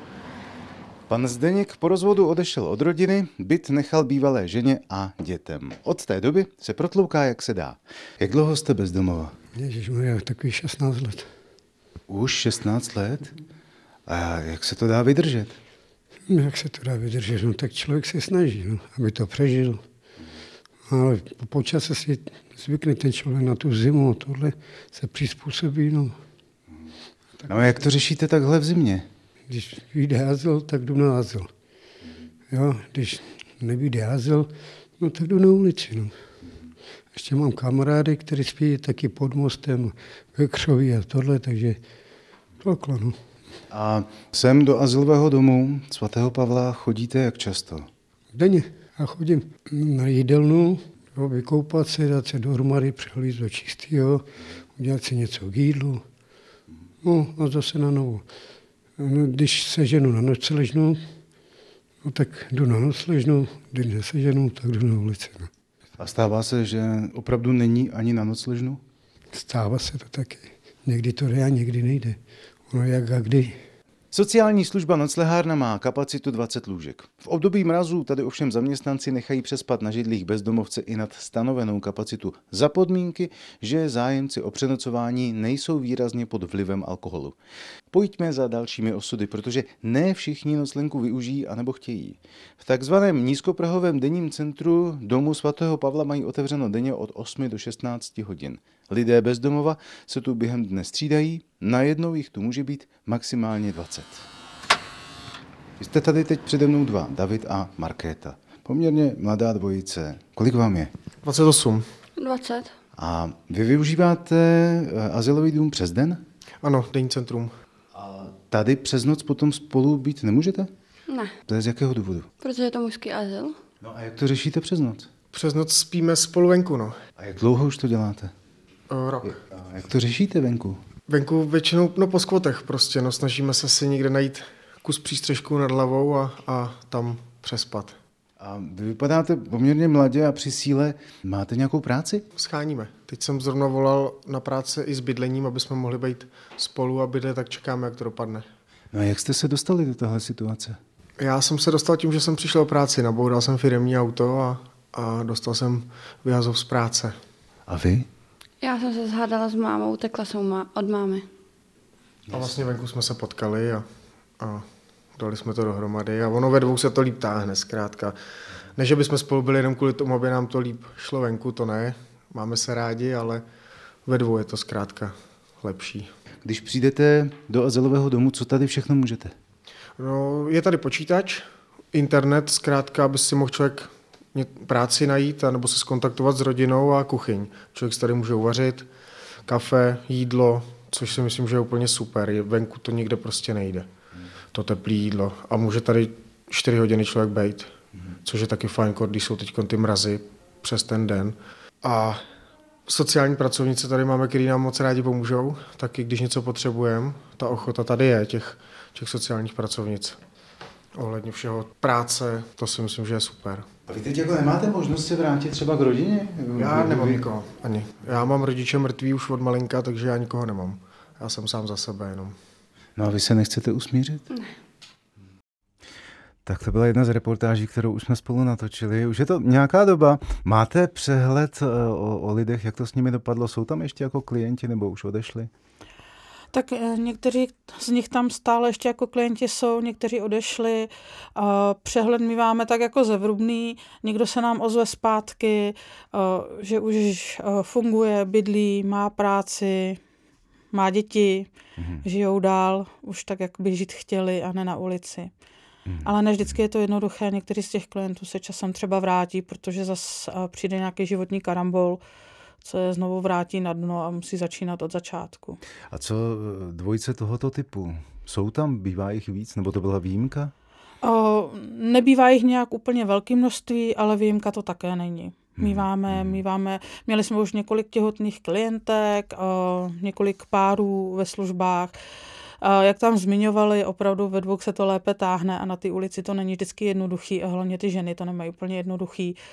Pan Zdeněk po rozvodu odešel od rodiny, byt nechal bývalé ženě a dětem. Od té doby se protlouká, jak se dá. Jak dlouho jste bezdomova? Ježišmarja, takový 16 let. Už 16 let? A jak se to dá vydržet? No, jak se to dá vydržet? No tak člověk se snaží, no, aby to přežil. Ale po čase si zvykne ten člověk na tu zimu a tohle se přizpůsobí. No. no a jak to řešíte takhle v zimě? Když vyjde azyl, tak jdu na azyl. Jo, když nevyjde azyl, no tak jdu na ulici. No. Ještě mám kamarády, kteří spí taky pod mostem ve Křoví a tohle, takže takhle, no. A sem do azylového domu svatého Pavla chodíte jak často? Denně. A chodím na jídelnu, jo, vykoupat se, dát se dohromady, přihlíst do čistého, udělat si něco k jídlu. No a zase na novo. No, když se ženu na noc ležnu, No tak jdu na nocležnu, když neseženu, tak jdu na ulici. No. A stává se, že opravdu není ani na nocležnu? Stává se to taky. Někdy to jde a někdy nejde. Ono jak a kdy. Sociální služba Noclehárna má kapacitu 20 lůžek. V období mrazů tady ovšem zaměstnanci nechají přespat na židlích bezdomovce i nad stanovenou kapacitu za podmínky, že zájemci o přenocování nejsou výrazně pod vlivem alkoholu. Pojďme za dalšími osudy, protože ne všichni noclenku využijí anebo chtějí. V takzvaném nízkoprahovém denním centru domu svatého Pavla mají otevřeno denně od 8 do 16 hodin. Lidé bez domova se tu během dne střídají, najednou jich tu může být maximálně 20. Jste tady teď přede mnou dva, David a Markéta. Poměrně mladá dvojice. Kolik vám je? 28. 20. A vy využíváte eh, azylový dům přes den? Ano, denní centrum. A tady přes noc potom spolu být nemůžete? Ne, To je z jakého důvodu? protože je to mužský azyl. No a jak to řešíte přes noc? Přes noc spíme spolu venku, no. A jak dlouho už to děláte? O, rok. A jak to řešíte venku? Venku většinou, no po skvotech prostě, no snažíme se si někde najít kus přístřežku nad hlavou a, a tam přespat. A vy vypadáte poměrně mladě a při síle. Máte nějakou práci? Scháníme. Teď jsem zrovna volal na práci i s bydlením, aby jsme mohli být spolu a bydlet, tak čekáme, jak to dopadne. No a jak jste se dostali do téhle situace? Já jsem se dostal tím, že jsem přišel o práci, naboural jsem firemní auto a, a dostal jsem vyhazov z práce. A vy? Já jsem se zhádala s mámou, tekla jsem má- od mámy. A vlastně venku jsme se potkali a, a dali jsme to dohromady a ono ve dvou se to líp táhne zkrátka. Ne, že bychom spolu byli jenom kvůli tomu, aby nám to líp šlo venku, to ne. Máme se rádi, ale ve dvou je to zkrátka lepší. Když přijdete do azylového domu, co tady všechno můžete? No, je tady počítač, internet, zkrátka, aby si mohl člověk práci najít, nebo se skontaktovat s rodinou a kuchyň. Člověk tady může uvařit, kafe, jídlo, což si myslím, že je úplně super. Venku to nikde prostě nejde. To teplé jídlo. A může tady 4 hodiny člověk být, což je taky fajn, když jsou teď ty mrazy přes ten den. A sociální pracovnice tady máme, který nám moc rádi pomůžou, taky když něco potřebujeme, ta ochota tady je, těch, těch sociálních pracovnic. Ohledně všeho práce, to si myslím, že je super. A vy teď jako nemáte možnost se vrátit třeba k rodině? Já Vy- nemám nikoho, ani. Já mám rodiče mrtví už od malinka, takže já nikoho nemám. Já jsem sám za sebe jenom. No a vy se nechcete usmířit? Ne. Tak to byla jedna z reportáží, kterou už jsme spolu natočili. Už je to nějaká doba. Máte přehled eh, o, o lidech, jak to s nimi dopadlo? Jsou tam ještě jako klienti nebo už odešli? Tak eh, někteří z nich tam stále ještě jako klienti jsou, někteří odešli. Eh, Přehled my máme tak jako zevrubný, někdo se nám ozve zpátky, eh, že už funguje, bydlí, má práci, má děti, Mhm. žijou dál, už tak, jak by žít chtěli a ne na ulici. Ale ne vždycky je to jednoduché, někteří z těch klientů se časem třeba vrátí, protože zase přijde nějaký životní karambol, je znovu vrátí na dno a musí začínat od začátku. A co eh, dvojice tohoto typu? Jsou tam, bývá jich víc, nebo to byla výjimka? O, nebývá jich nějak úplně velké množství, ale výjimka to také není. Míváme, míváme, měli jsme už několik těhotných klientek, o, několik párů ve službách. A jak tam zmiňovali, opravdu ve dvou se to lépe táhne a na ty ulici to není vždycky jednoduchý a hlavně ty ženy to nemají úplně jednoduchý.